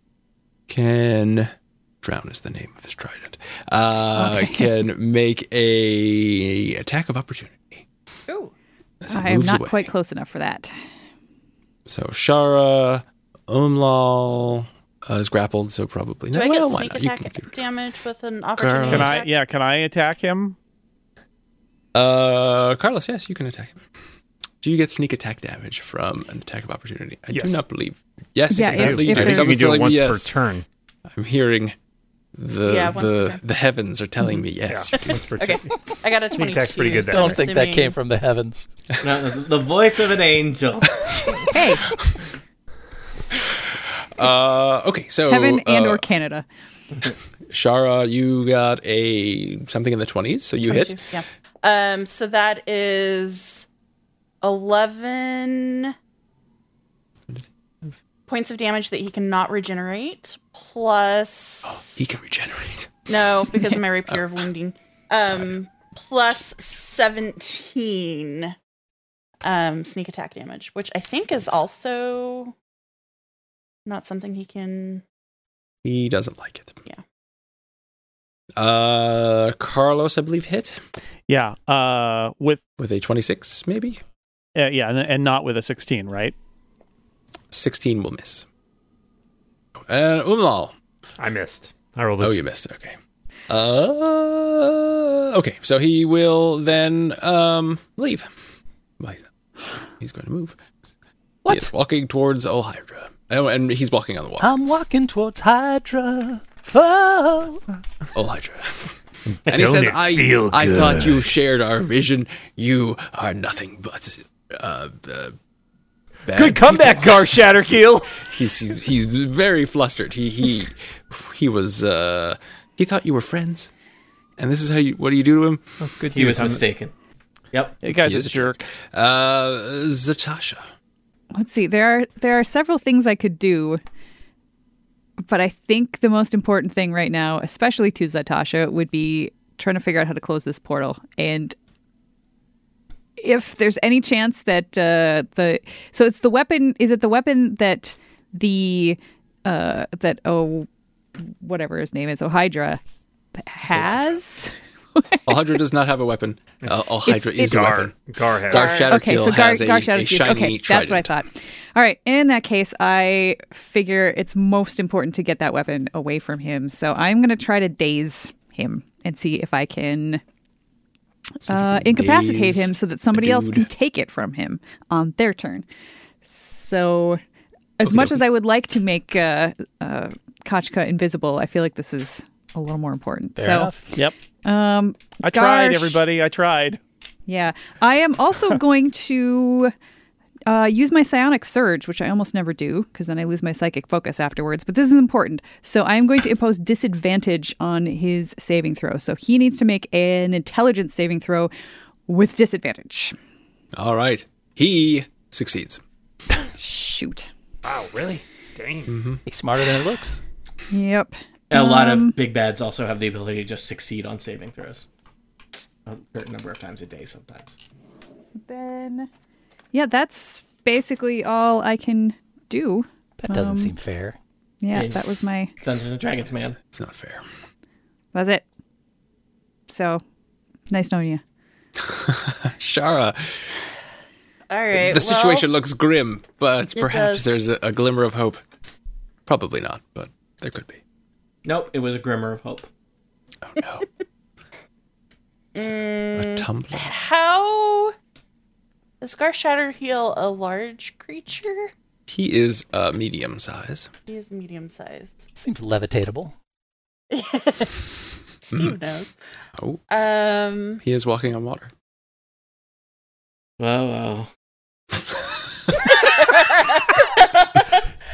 can drown is the name of his trident. Uh, Can make a attack of opportunity. As he I am moves not away. quite close enough for that. So Shara, Umlal uh, is grappled, so probably Do no. I get well, why sneak not? You can attack get rid of it. damage with an opportunity? Can Yes. I? attack? Yeah. Can I attack him? Uh, Carlos, yes, you can attack him. Do you get sneak attack damage from an attack of opportunity? I Yes. do not believe. Yes, Yeah, if- apparently if you do. there's- you Someone's can do it telling me once yes. per turn. I'm hearing the Yeah, once per the turn. the heavens are telling me yes. once per Okay. turn. I got a Sneak 22. attack's pretty good there. Don't think that came assuming- from the heavens. No, the voice of an angel. Hey, Uh, okay, so heaven and uh, or Canada. Shara, you got a something in the twenties, so you hit. Yeah. Um, so that is 11 points of damage that he cannot regenerate, plus. He can regenerate. No, because of my rapier of wounding. Um, plus 17 um, sneak attack damage, which I think is also not something he can. He doesn't like it. Yeah. Uh, Carlos, I believe hit Yeah. Uh, with with a twenty-six, maybe uh, yeah, and, and not with a sixteen, right? sixteen will miss. And Umlal. I missed. I rolled. A, Oh, you missed. Okay. Uh, okay. So he will then um leave. Well, he's, he's going to move. What? He is walking towards Ohydra. Oh, and he's walking on the wall. I'm walking towards Hydra. Oh. Ohydra. and he says, it "I, feel I good?" thought you shared our vision. You are nothing but." Uh, uh, bad Good comeback, Gar Shatterkeel. people." He's, he's he's very flustered. He he he was uh he thought you were friends, and this is how you what do you do to him? Good He was mistaken. Yep. Hey, guy's He is a jerk. Uh, Zatasha. Let's see. There are there are several things I could do, but I think the most important thing right now, especially to Zatasha, would be trying to figure out how to close this portal. And if there's any chance that uh, the so it's the weapon is it the weapon that the uh, that oh whatever his name is oh Hydra has. Al Hydra does not have a weapon. Uh, Al Hydra is a Gar, weapon. Gar has. Gar Shatterkeel okay, so Gar, has a, Gar a Shadow Chief. shiny Okay, trident. that's what I thought. All right, in that case, I figure it's most important to get that weapon away from him. So I'm going to try to daze him and see if I can uh, incapacitate him so that somebody else can dude. take it from him on their turn. So, as much as I would like to make uh, uh, Kachka invisible, I feel like this is a little more important. so, enough. Yep. um, I tried, Garsh- everybody. I tried. yeah. I am also going to uh, use my psionic surge, which I almost never do because then I lose my psychic focus afterwards. But this is important. So I am going to impose disadvantage on his saving throw. So he needs to make an intelligence saving throw with disadvantage. All right. He succeeds. Shoot. Wow, really? Dang. Mm-hmm. He's smarter than it looks. Yep. A lot of big bads also have the ability to just succeed on saving throws. A certain number of times a day sometimes. Then, yeah, that's basically all I can do. That doesn't seem fair. Yeah, Yeah. that was my. Dungeons and Dragons, man. It's not fair. That's it. So, nice knowing you. Shara, All right. the situation looks grim, but it perhaps does. there's a, a glimmer of hope. Probably not, but there could be. Nope, it was a glimmer of hope. Oh no. It's mm, a, a tumbler. Well, how is Gar Shatterheel a large creature? He is uh, medium size. He is medium sized. Seems levitatable. Steve knows. Oh, Um, he is walking on water. Wow, wow.